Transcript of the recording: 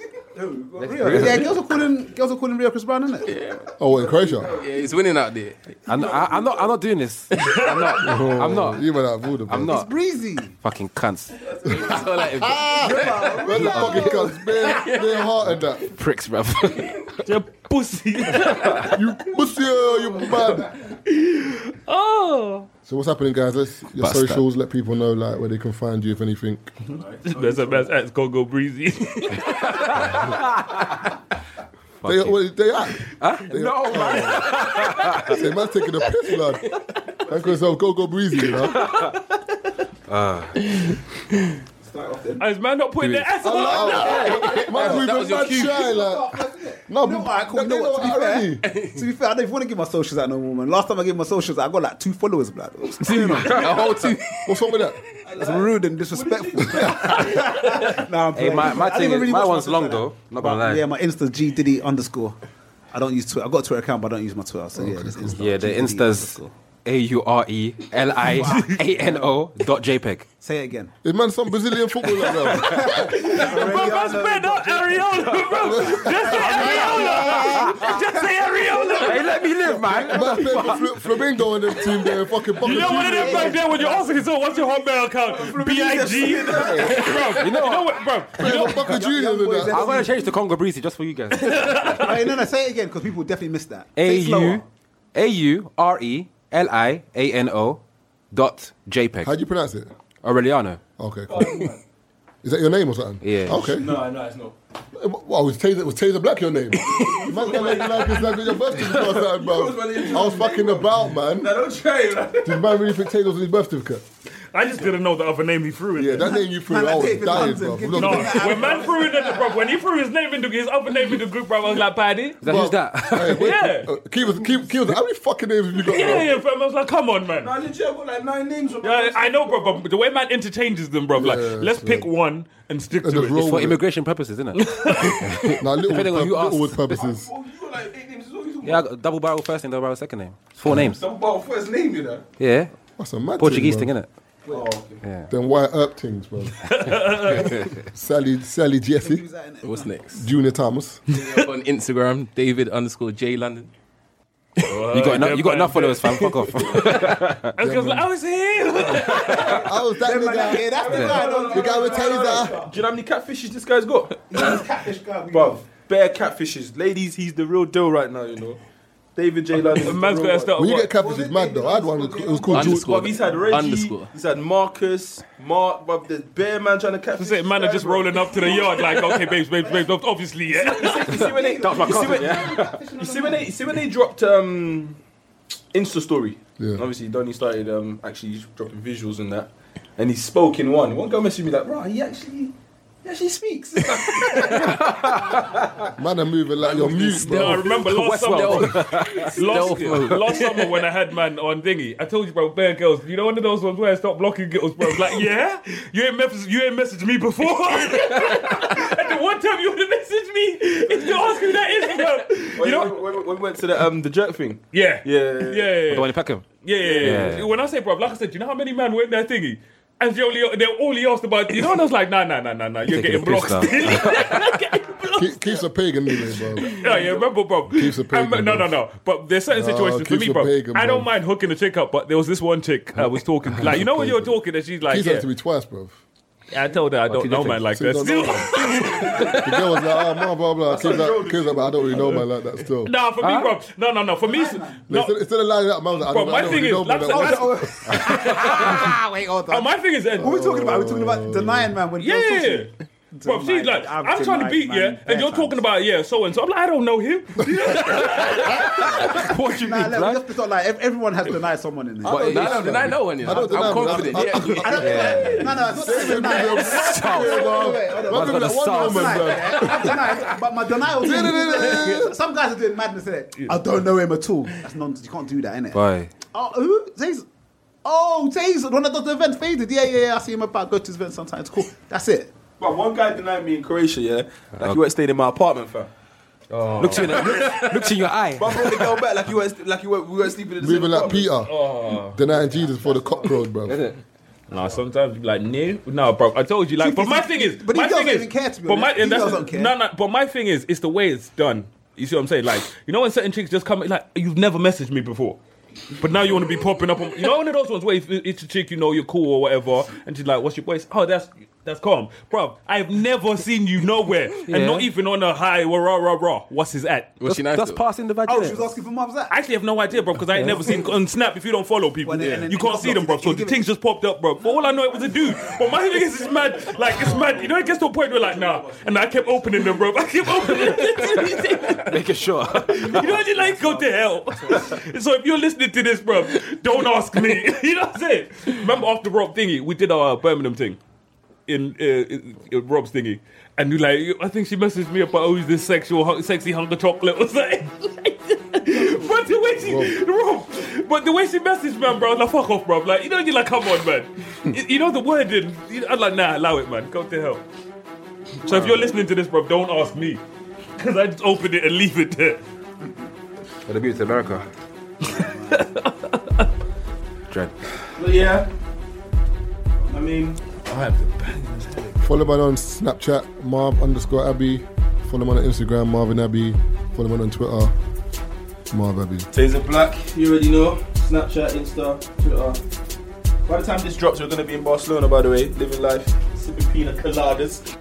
Yeah, girls are calling girls are calling Rio Chris Brown, isn't it? oh, what, in Croatia. Yeah, he's winning out there. I'm not, I, am not I'm not doing this. I'm not. I'm not. You went out of order. I'm bro. not. Breezy. Fucking cunts. I feel like him. Man, the fucking cunts, man. They're hard at that. Pricks, bruv. They're pussy. You pussy, you mad. oh. So what's happening, guys? Let's your Bastard. socials. Let people know like where they can find you if anything. That's a best at Congo Breezy. They, well, they are. No, man. They man's taking a piss, blood. Thank yourself. Go, go, breezy. You know. Is man not putting their ass on? Man, "Oh, we've been mad shy. Like, no, but- No, alright, cool. they You know what? know To already. be fair, to be fair, I don't even want to give my socials out no more, man. Last time I gave my socials, I got like two followers, blood. What's going on? A whole two. What's wrong with that? That's rude and disrespectful. nah, Hey, I'm playing. my, I my don't thing even is, really my watch one's socials long like that. though. Not gonna lie. Yeah, my Insta G Diddy underscore. I don't use Twitter. I got a Twitter account, but I don't use my Twitter. So yeah, it's Insta. Yeah, the G Diddy Insta's underscore. A U R E L I A N O dot E JPEG. Say it again. Is man some Brazilian footballer? Bro? Bro, man's been up Areola, bro. Just say Areola. Just say Areola. Hey, let me live, man. man played for Fl- Flamengo and them team there. Fucking You know one of them back there when you're asking yourself, what's your Hotmail account? B-I-G. Bro, you know what, bro? Playing for Boca Juniors and that. I'm gonna change to Congo Breezy just for you guys. Hey, no, no, say it again because people definitely missed that. A Say it slower. U A U R E L I A N O dot How JPEG. do you pronounce it? Aureliano. Okay, cool. Is that your name or something? Yeah. Okay. No, no, it's not. Wow, was Taser, was Taser Black your name? man, got like, like, it's like your birth certificate or something, bro. was my name. I was fucking about, man. Don't try it. Did man really think Taser was his birth certificate? I just didn't know the other name he threw in. Yeah, there. that name you threw, Man, I was like David dying, Hansen, bro. give We're No, not gonna- when man threw it in the bro, when he threw his name into his other name in the group, bro, I was like, Paddy. That, who's that? Hey, wait, Yeah. uh, keep us, keep, keep us. How many fucking names have you got? Yeah, bro? yeah, fam. I was like, come on, man. I legit got like nine names. on my Yeah, list. I know, bro, but the way man interchanges them, bro, like, Yeah, let's so- pick one and stick And to just it. roll for with it. immigration purposes, isn't it? Nah, little Depending on who asks. Littlewood purposes. Oh, you got like eight names. yeah, I got double barrel first name, double barrel second name. It's four names. Double bottle first name, you know. Yeah. That's a mad Portuguese thing, thing, bro. innit? Oh, okay. Then why herb things, bro? Sally, Sally Jesse, What's next? Junior Thomas. On Instagram, David underscore J London. You got enough. You got enough followers, fam. Fuck off. I was like, I was here. Oh, was that nigga. Yeah, that's the guy. don't- The guy with Taser. Do you know how many catfishes this guy's got? that's catfish guy. we Bruv, bare catfishes. Ladies, he's the real deal right now, you know. David J. London. is the Man's real gonna one. start. When you what? get catfish, it's mad though. I had one. It was called Ju- Underscore. Bruv, he's had Reggie. Underscore. He's had Marcus, Mark, bruv. There's bare man trying to catfish. That's it, man are just rolling up to the yard like, okay, babes, babes, babes, babes, obviously, yeah. You see when they, you see when- you see when they, you see when they dropped um, Insta story. Yeah. Obviously, Donny started um, actually dropping visuals and that, and he spoke in one. One girl messaged me like, "Bro, he actually." He actually speaks. Man, are moving like you're mute, No, Oh, I Oh, bro. remember last summer, Stealth. last, last summer when I had man on thingy, I told you, bro, bare girls, you know one of those ones where I stop blocking girls, bro. Like, yeah, you ain't message, you ain't messaged me before. and the one time you would have messaged me, it's to ask who that is, bro. You know? when, when we went to the um the jerk thing. Yeah. Yeah, yeah, Yeah, yeah. yeah, The yeah. one in Peckham. Yeah, yeah, yeah, Yeah. When I say, bro, like I said, you know how many men were in that thingy? And they only, they only asked about, you know, and I was like, nah, nah, nah, nah, nah, you're Taking getting the piss blocked still. Keep- Keeps a pagan anyway, bro. Yeah, yeah, remember, bro. Keeps a pagan, I'm- no, bro. no, no. But there's certain No, situations for keeps me, a bro. pagan, I bro. don't mind hooking a chick up, but there was this one chick I was talking. Like, you know when you're Pagan. talking and she's like, Keith had yeah, to be twice, bro. I told her I don't know man like So you that. don't know, Still, man. The girl was like, oh, blah, blah, blah. Keith's like, Keith's like, but I don't really know man like that still. nah, for me, bro. No, no, no. For me, No, no. instead, instead of lining up, man was like, I Bro, don't, I my don't thing really is, know man like, like I that. said- uh, my thing is, What are we talking about? Are we talking about denying, man? When Yeah. girls talk to you? Bro, she's Denied, like, I've I'm trying to denied, beat man, yeah, bare and you're talking times. about yeah, so and so. I'm like, I don't know him. Portuguese, Nah, let, right? let's be talking like ev- everyone has denied someone in this. But no, no, then I know one. I Yeah. I'm don't deny him. confident. I- I- yeah. I don't think that- No, no, it's not Same denied. with them. Yeah, bro. Man, got people the like, one sauce. woman, Like, bro. yeah, I've denied, but my denial. Some guys are doing madness in it. I don't know him at all. That's nonsense. You can't do that, innit? Why? Oh, who? Taser. Oh, Taser. One of the event faded. Yeah, yeah, yeah. I see him about go to his event sometimes. Cool. That's it. But one guy denied me in Croatia, yeah. Like you weren't staying in my apartment, fam. Look to you in the, look, look to your eye. But I brought the girl back like you weren't like you weren't, we weren't sleeping in the Moving same like apartment. Peter. Denying Jesus for the cockroach, bro. Nah, sometimes you be like, no, no, bro. I told you, like, Truth but is, my he- thing is, but he my doesn't thing is, even care, to be but my honest. He and that's doesn't care. no, no. But my thing is, it's the way it's done. You see what I'm saying? Like, you know when certain chicks just come, like, you've never messaged me before. But now you want to be popping up on you know one of those ones where if it's a chick you know you're cool or whatever, and she's like, "What's your voice?" Oh, that's that's calm, bro. I've never seen you nowhere, and Yeah. not even on a high. Rah rah rah. rah. What's his at? Was she nice That's though? passing the Oh, she vagina. was asking for mum's that. I actually have no idea, bro, because I ain't never seen on Snap. If you don't follow people, Well, then- and then you it can't got see them, bro. blocked. So You the give it- things just popped up, bro. For all I know, it was a dude. But my thing is, it's mad. Like it's mad. You know, it gets to a point where like, nah. And I kept opening them, bro. I kept opening them. Make it sure. you know, you like go to hell. so if you're listening to this, bro, don't ask me. you know what I'm saying? Remember after Rob thingy, we did our Birmingham thing in uh, uh, Rob's thingy, and you like, I think she messaged me about oh, is this sexual, hu- sexy hunk of chocolate or something. But the way she, Rob. but the way she messaged man, bro, I was like, fuck off, bro. Like, you know, you're like, come on, man. you, you know the wording. You know, I'm like, nah, allow it, man. Go to hell. So if you're listening to this, bro, don't ask me, because I just open it and leave it there. For the beauty of America. Dread. But yeah. I mean, Follow man on Snapchat, Marv underscore Abby. Follow man on Instagram, Marvin Abbey. Follow man on Twitter, Marv Abbey. Taser Black, you already know. Snapchat, Insta, Twitter. By the time this drops, we're going to be in Barcelona, by the way, living life, sipping pina coladas.